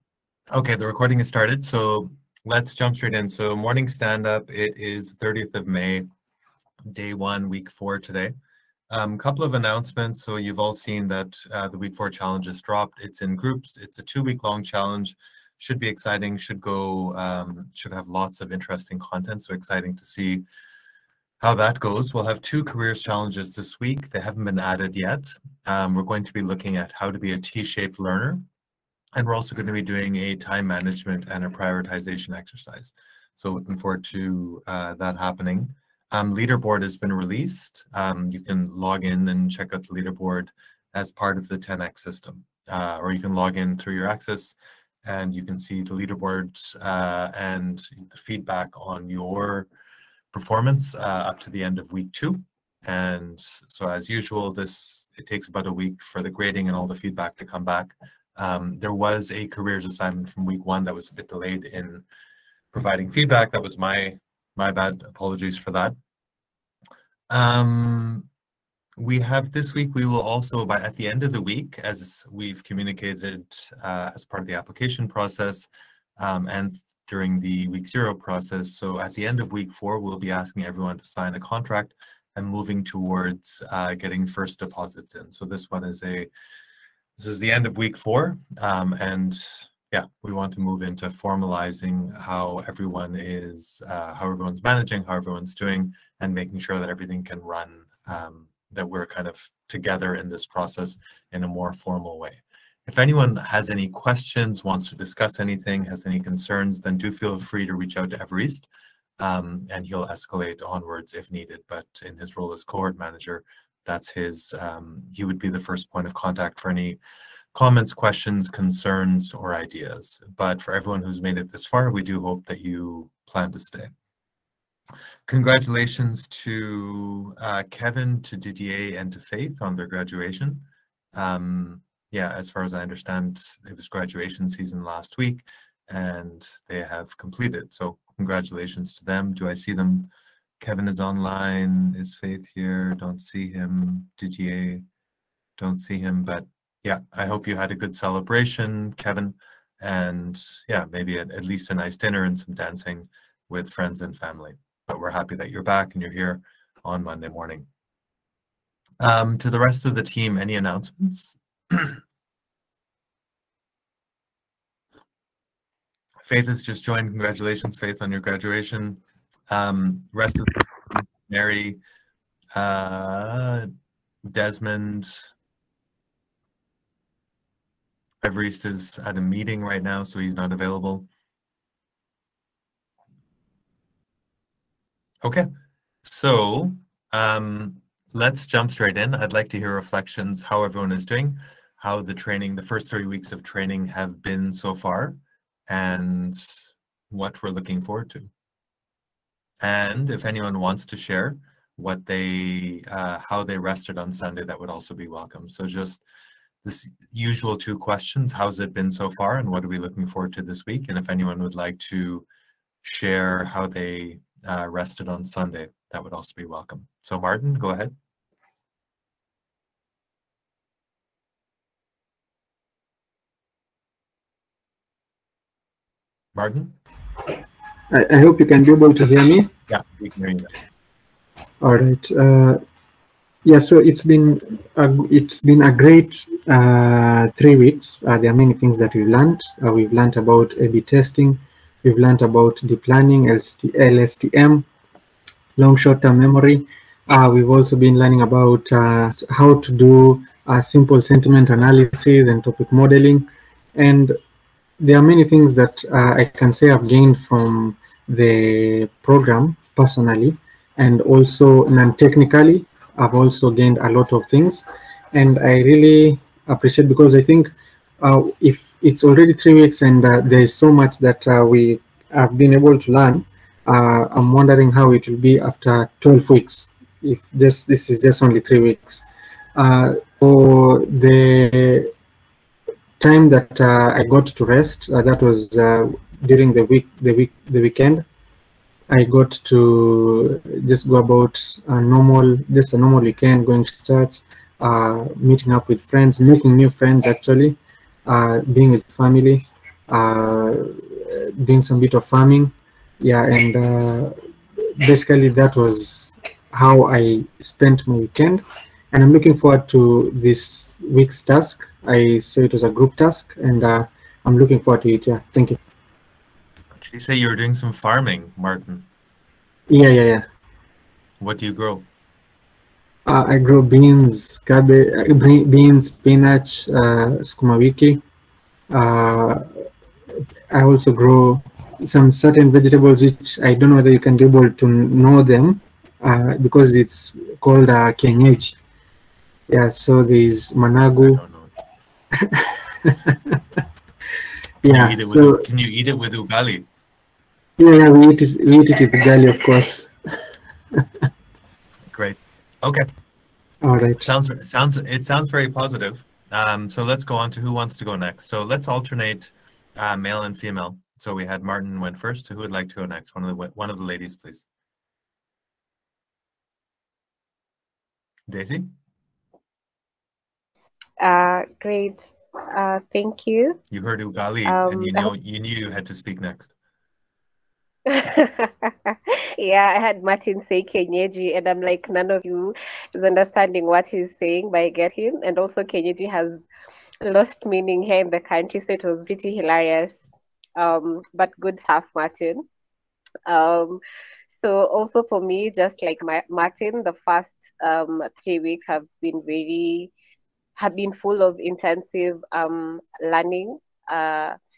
Okay, the recording is started, so let's jump straight in. So morning stand-up, it is 30th of May, day one, week four today. A um, couple of announcements. So you've all seen that uh, the week four challenge is dropped. It's in groups. It's a two-week long challenge. Should be exciting. Should go. Um, should have lots of interesting content. So exciting to see how that goes. We'll have two careers challenges this week. They haven't been added yet. Um, we're going to be looking at how to be a T-shaped learner. And we're also going to be doing a time management and a prioritization exercise. So looking forward to uh, that happening. Um, leaderboard has been released. Um, you can log in and check out the leaderboard as part of the 10x system. Uh, or you can log in through your access and you can see the leaderboards uh, and the feedback on your performance uh, up to the end of week two. And so as usual, this it takes about a week for the grading and all the feedback to come back. Um, there was a careers assignment from week one that was a bit delayed in providing feedback. That was my my bad. Apologies for that. Um, we have this week, we will also, by at the end of the week, as we've communicated uh, as part of the application process, um, and during the week zero process. So at the end of week four, we'll be asking everyone to sign a contract and moving towards uh, getting first deposits in. So this one is a, this is the end of week four. Um, and yeah, we want to move into formalizing how everyone is, uh, how everyone's managing, how everyone's doing, and making sure that everything can run, um, that we're kind of together in this process in a more formal way. If anyone has any questions, wants to discuss anything, has any concerns, then do feel free to reach out to Evariste um, and he'll escalate onwards if needed. But in his role as cohort manager, that's his, um, he would be the first point of contact for any comments, questions, concerns, or ideas. But for everyone who's made it this far, we do hope that you plan to stay. Congratulations to uh, Kevin, to Didier, and to Faith on their graduation. Um, yeah, as far as I understand, it was graduation season last week and they have completed. So congratulations to them. Do I see them? Kevin is online. Is Faith here? Don't see him. Didier? Don't see him. But yeah, I hope you had a good celebration, Kevin. And yeah, maybe at, at least a nice dinner and some dancing with friends and family. But we're happy that you're back and you're here on Monday morning. Um, to the rest of the team, any announcements? Faith has just joined. Congratulations, Faith, on your graduation. Um, rest of the Mary, uh, Desmond, Evariste is at a meeting right now, so he's not available. Okay, so um, let's jump straight in. I'd like to hear reflections, how everyone is doing how the training, the first three weeks of training have been so far and what we're looking forward to. And if anyone wants to share what they, uh, how they rested on Sunday, that would also be welcome. So just this usual two questions, how's it been so far and what are we looking forward to this week? And if anyone would like to share how they uh, rested on Sunday, that would also be welcome. So Martin, go ahead. Martin? I, I, hope you can be able to hear me. Yeah, we can hear you. All right. Uh, yeah, so it's been a, it's been a great uh, three weeks. Uh, there are many things that we've learned. Uh, we've learned about A/B testing. We've learned about deep learning, LST, LSTM, long short-term memory. Uh, we've also been learning about uh, how to do a simple sentiment analysis and topic modeling. And there are many things that uh, I can say I've gained from the program personally and also non-technically I've also gained a lot of things. And I really appreciate because I think uh, if it's already three weeks and uh, there is so much that uh, we have been able to learn uh, I'm wondering how it will be after 12 weeks. If this this is just only three weeks. Uh, for the time that uh, I got to rest, uh, that was uh, during the week, the week, the weekend. I got to just go about a normal, just a normal weekend, going to church, uh, meeting up with friends, making new friends actually, uh, being with family, uh, doing some bit of farming. Yeah, and basically that was how I spent my weekend. And I'm looking forward to this week's task. I saw it was a group task, and uh, I'm looking forward to it. Yeah, thank you. Did you say you were doing some farming, Martin? Yeah, yeah, yeah. What do you grow? Uh, I grow beans, cabbage, uh, beans, spinach, uh, sukuma wiki. Uh, I also grow some certain vegetables which I don't know whether you can be able to know them uh, because it's called uh, kienyeji. Yeah, so there's I managu. don't. Can Yeah, you eat it so with, can you eat it with ugali? yeah, yeah, we eat it, we eat it with gali, of course. Great. Okay. All right. Sounds sounds it sounds very positive. Um, so let's go on to who wants to go next. So let's alternate uh, male and female. So we had Martin went first. Who would like to go next? One of the one of the ladies, please. Daisy. Uh, great. Uh, thank you. You heard ugali, Um, and you know you knew you had to speak next. Yeah, I had Martin say Kenyeji, and I'm like, none of you is understanding what he's saying, but I get him. And also, Kenyeji has lost meaning here in the country, so it was pretty hilarious. Um, but good stuff, Martin. Um, so also for me, just like my Martin, the first um three weeks have been very have been full of intensive um learning. Uh,